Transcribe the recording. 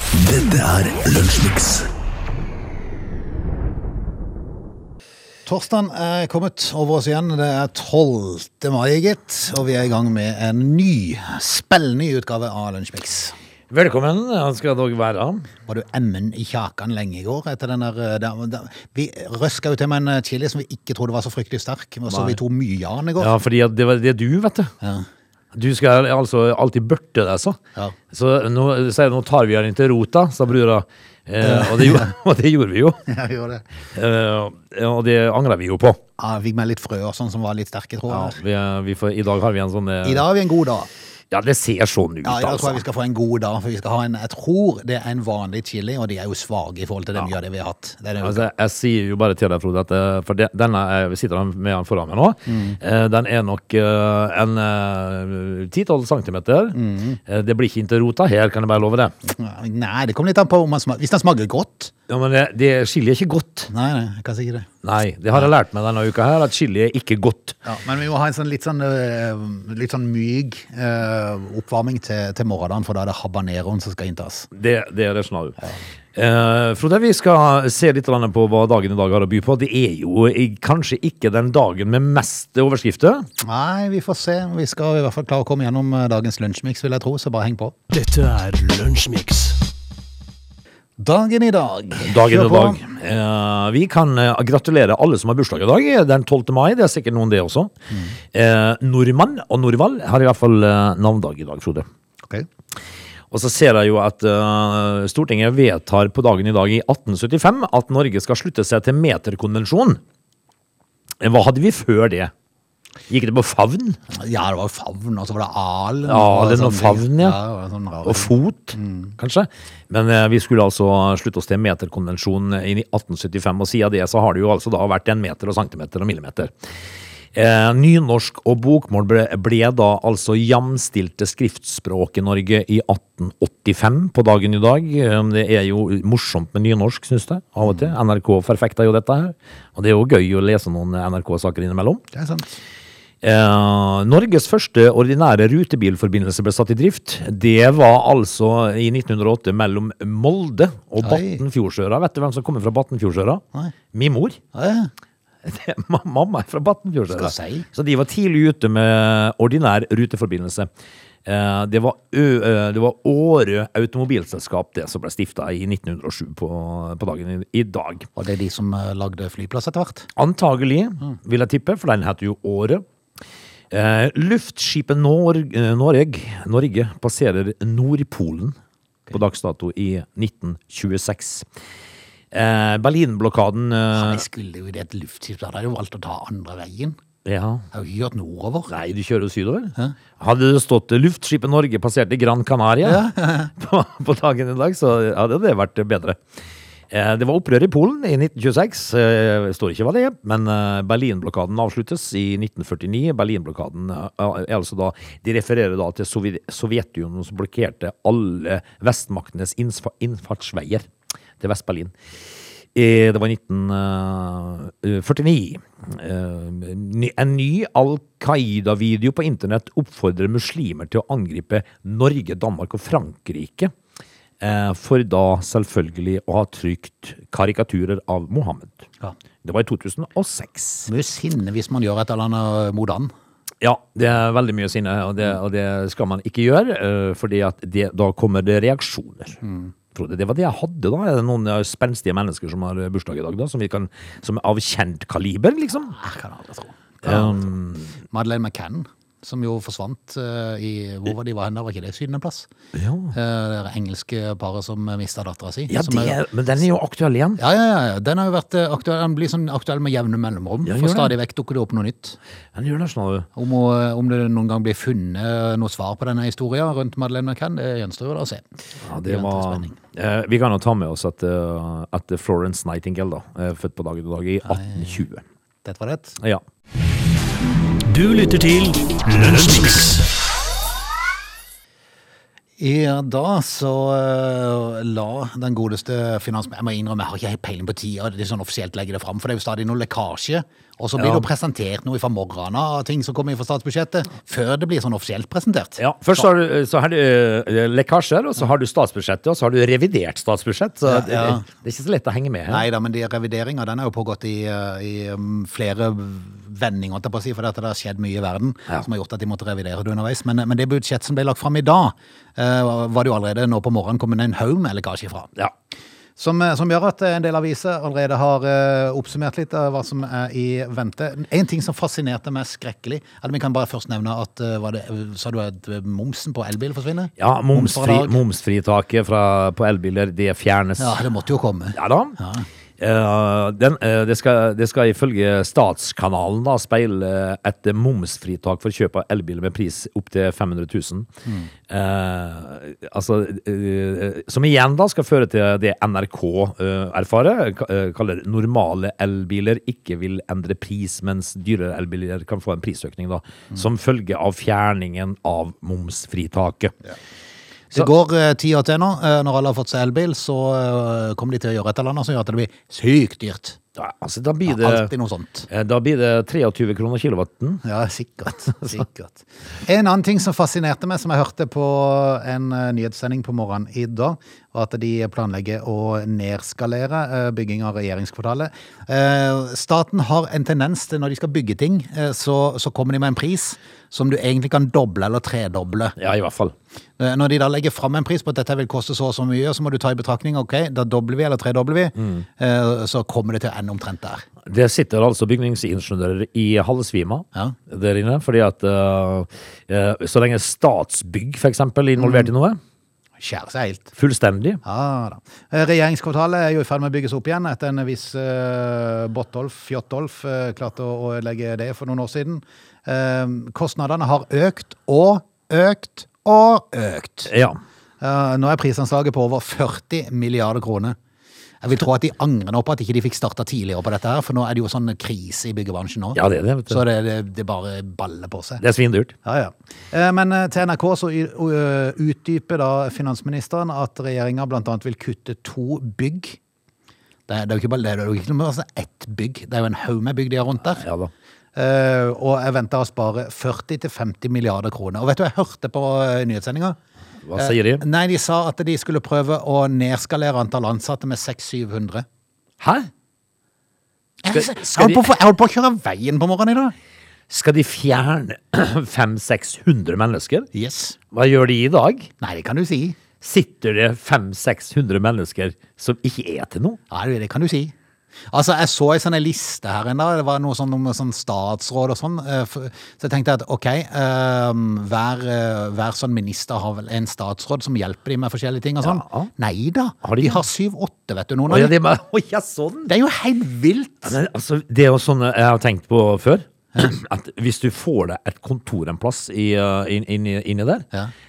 Dette er Lunsjmix. Torsdagen er kommet over oss igjen. Det er 12. mai, gitt. Og vi er i gang med en ny, spillende utgave av Lunsjmix. Velkommen skal dere være. Var du emmen i kjakan lenge i går? etter den der, eh, der, der Vi røska jo til med en chili som vi ikke trodde var så fryktelig sterk. Og så vi to mye av den i går. Ja, fordi det var det du, vet du. Ja. Du skal altså alltid børte deg, så. Ja. Så nå, sier nå tar vi den til rota, sa brura. Eh, og, det gjorde, og det gjorde vi jo. Jeg gjorde det. Eh, og det angrer vi jo på. Ja, jeg fikk med litt frø og sånn som var litt sterke, tror Ja, vi, vi får, I dag har vi en sånn eh, I dag har vi en god dag. Ja, det ser sånn ut, Ja, jeg tror altså. jeg vi skal få en god dag, for vi skal ha en, jeg tror det er en vanlig chili, og de er jo svage i forhold til det mye av det vi har hatt. Det er det Altså, jeg, sier jo bare til deg, Frode, at eh, for denne jeg sitter med den foran meg nå. Mm. Eh, den er nok eh, en eh, 10-12 centimeter. Mm. Det blir ikke inntil rota her, kan jeg bare love det. Nei, det kommer litt an på om man smaker. Hvis den smaker godt. Ja, men det, det skiller ikke godt. Nei, nei, si ikke det. Nei, det har jeg lært meg denne uka her, at chili er ikke godt. Ja, men vi må ha en sånn litt sånn, øh, litt sånn myk øh, oppvarming til, til morgendagen, for da er det habaneroen som skal inntas. Det, det er rasjonalt. Eh, Frode, vi skal se litt på hva dagen i dag har å by på. Det er jo kanskje ikke den dagen med mest overskrifter. Nei, vi får se. Vi skal i hvert fall klare å komme gjennom dagens lunsjmiks, vil jeg tro, så bare heng på. Dette er Lunsjmix. Dagen i dag. Dagen i dag. Eh, vi kan eh, gratulere alle som har bursdag i dag. Den 12. mai. Det er sikkert noen det også. Eh, Nordmann og Norvald har i hvert fall eh, navndag i dag, Frode. Okay. Og så ser jeg jo at eh, Stortinget vedtar på dagen i dag i 1875 at Norge skal slutte seg til meterkonvensjonen. Eh, Hva hadde vi før det? Gikk det på favn Ja, det var favn, og så var det alen. Alen og sånne favn, ja. det var sånn og fot, kanskje? Men eh, vi skulle altså slutte oss til meterkonvensjonen i 1875, og siden det så har det jo altså da vært en meter og centimeter og millimeter. Eh, nynorsk og bokmål ble, ble da altså jamstilte skriftspråk i Norge i 1885 på dagen i dag. Eh, Det er jo morsomt med nynorsk, synes jeg, av og til. NRK perfekter jo dette her. Og det er jo gøy å lese noen NRK-saker innimellom. Det er sant. Eh, Norges første ordinære rutebilforbindelse ble satt i drift. Det var altså i 1908 mellom Molde og Oi. Vet du hvem som kommer fra Batnfjordsøra? Nei. Min mor. Ja. Det Mamma er fra Batnfjordsøra. Si. Så de var tidlig ute med ordinær ruteforbindelse. Eh, Det var, Ø, eh, det var Årø automobilselskap det som ble stifta i 1907 på, på dagen i, i dag. Var det de som øh, lagde flyplass etter hvert. Antagelig, vil jeg tippe, for den heter jo Åre. Eh, luftskipet Nor Noreg, Norge, passerer Nordpolen på dags dato i 1926. Eh, Berlinblokaden eh, Jeg skulle jo i det et luftskip, da hadde jeg jo valgt å ta andre veien. Ja. Jeg har jo ikke gjort nordover. Nei, du kjører jo sydover. Hadde det stått eh, 'Luftskipet Norge passerte Gran Canaria' på, på dagen i dag, så hadde det vært bedre. Eh, Det var opprør i Polen i 1926. Eh, Det står ikke hva det er, men eh, Berlinblokaden avsluttes i 1949. Berlinblokaden eh, er altså da De refererer da til Sovjetunionen som blokkerte alle vestmaktenes innfartsveier til Vest-Berlin. Eh, Det var 1949. Eh, En ny Al Qaida-video på internett oppfordrer muslimer til å angripe Norge, Danmark og Frankrike. Eh, For da selvfølgelig å ha trykt karikaturer av Mohammed. Ja. Det var i 2006. Mye sinne hvis man gjør et eller annet mot han. Ja, det er veldig mye sinne, og det, og det skal man ikke gjøre, eh, fordi det, da kommer det reaksjoner. Mm. det var det jeg hadde da. Er det noen eh, spenstige mennesker som har bursdag i dag, da? Som, vi kan, som er av kjent kaliber, liksom? Jeg kan aldri tro. Tro. Madeleine McCann, som jo forsvant eh, i Hvor var de var hen? Var ikke det Syden en plass? Ja, Eh, Det engelske paret som mista dattera si. ja som det, er- men den er jo aktuell igjen. ja, ja, ja. Den har jo vært eh, aktuell, den blir sånn aktuell med jevne mellomrom. Ja, For stadig vekk dukker det opp noe nytt. Den gjør det noe. Om, å- om det noen gang blir funnet noe svar på denne historien rundt Madeleine McCann, det gjenstår jo da å se. Ja, Vi det venter i var, spenning. eh, vi kan jo ta med oss at, eh, at Florence Nightingale da, er født på dagen i dag i 1820. Dette var det. Ja. Du lytter til Lunsjmix. I dag så eh, la den godeste finansministeren Jeg må innrømme, jeg har ikke helt peiling på tida de sånn offisielt legger det fram, for det er jo stadig noe lekkasje. Og så blir det jo presentert noe fra morgenen av ting som kommer fra statsbudsjettet, før det blir sånn offisielt presentert. Ja, Først så har du, så har du eh, lekkasjer, og så har du statsbudsjettet, og så har du revidert statsbudsjett. Så Ja, det, ja. det er ikke så lett å henge med her. Nei da, men de revideringa den er jo pågått i, eh, i um, flere vendinger, holdt jeg på å si, for det har skjedd mye i verden Ja. som har gjort at de måtte revidere det underveis. Men, men det budsjettet som ble lagt fram i dag, eh, var det jo allerede nå på morgenen kommet en haug med lekkasje fra. Ja. Som, eh, som gjør at en del aviser allerede har uh, oppsummert litt av hva som er i vente. En ting som fascinerte meg skrekkelig eller Vi kan bare først nevne at uh, var det, Sa du at eh, momsen på elbil forsvinner? Ja, momsfri, Moms momsfritaket fra, på elbiler, det fjernes. Ja, det måtte jo komme. Ja da. Eh, den, uh, det, skal, det skal ifølge Statskanalen da speile et momsfritak for kjøp av elbiler med pris opptil 500 000. Eh, altså, eh, som igjen da skal føre til det NRK erfarer, ka- kaller normale elbiler ikke vil endre pris, mens dyrere elbiler kan få en prisøkning da, som følge av fjerningen av momsfritaket. Det går ti tida til nå. Eh, når alle har fått seg elbil, så eh, kommer de til å gjøre et eller annet som gjør at det blir sykt dyrt. Ja, altså, da blir Ja, det, alltid noe sånt. eh, da blir det 23 kroner kilowatten. Ja, sikkert. sikkert. En annen ting som fascinerte meg, som jeg hørte på en eh, nyhetssending på morgenen i dag, var at de planlegger å nedskalere eh, bygging av regjeringskvartalet. Eh, Staten har en tendens til når de skal bygge ting, eh, så, så kommer de med en pris som du egentlig kan doble eller tredoble. Ja, i hvert fall. Eh, Når de da legger fram en pris på at dette vil koste så og så mye, så må du ta i betraktning ok, da dobler vi eller tredobler vi, Mm. så kommer det til å ende omtrent der. Det sitter altså bygningsingeniører i halvsvima Ja. der inne, fordi at eh, eh, så lenge Statsbygg eksempel er involvert i noe, Skjærer seg helt. fullstendig, Ja da. Eh, Regjeringskvartalet er jo i ferd med å bygges opp igjen etter en viss uh, Botolf, Fjottolf, uh, klarte å, å legge det for noen år siden. Eh, kostnadene har økt og økt og økt. ja. Eh, nå er prisanslaget på over 40 milliarder kroner. Jeg vil tro at de angrer nå på at ikke de fikk starta tidligere på dette her, for nå er det jo sånn krise i byggebransjen nå. Ja, det er det. Så det, det, det bare baller på seg. Det er svindyrt. Ja, ja. Eh, Men eh, til NRK så utdyper da finansministeren at regjeringa annet vil kutte to bygg. Det er, det er jo ikke bare det er jo ikke noe altså ett bygg, det er jo en haug med bygg de har rundt der. Ja da. Eh, og jeg venter å spare 40-50 milliarder kroner. Og vet du, jeg hørte på uh, nyhetssendinga. Hva sier de? Nei, de sa at de skulle prøve å nedskalere antall ansatte med 600-700. Hæ? Jeg Skal- jeg holdt på, jeg holdt på å kjøre veien på morgenen i dag. Skal de fjerne 500-600 mennesker? Yes. Hva gjør de i dag? Nei, det kan du si. Sitter det 500-600 mennesker som ikke er til noe? Det det kan du si. Altså, Jeg så ei sånn liste her inne. Det var noe sånn om sånn statsråd og sånn. eh, Så jeg tenkte at ok, eh, hver, eh, hver sånn minister har vel en statsråd som hjelper dem med forskjellige ting og sånn. Ja. Nei da. Har de de har syv-åtte, vet du. Noen av ja, de, det, bare, å, ja, sånn. Det er jo helt vilt. Men, altså, det er jo sånn jeg har tenkt på før. At hvis du får deg et kontor en plass inni, der, Ja.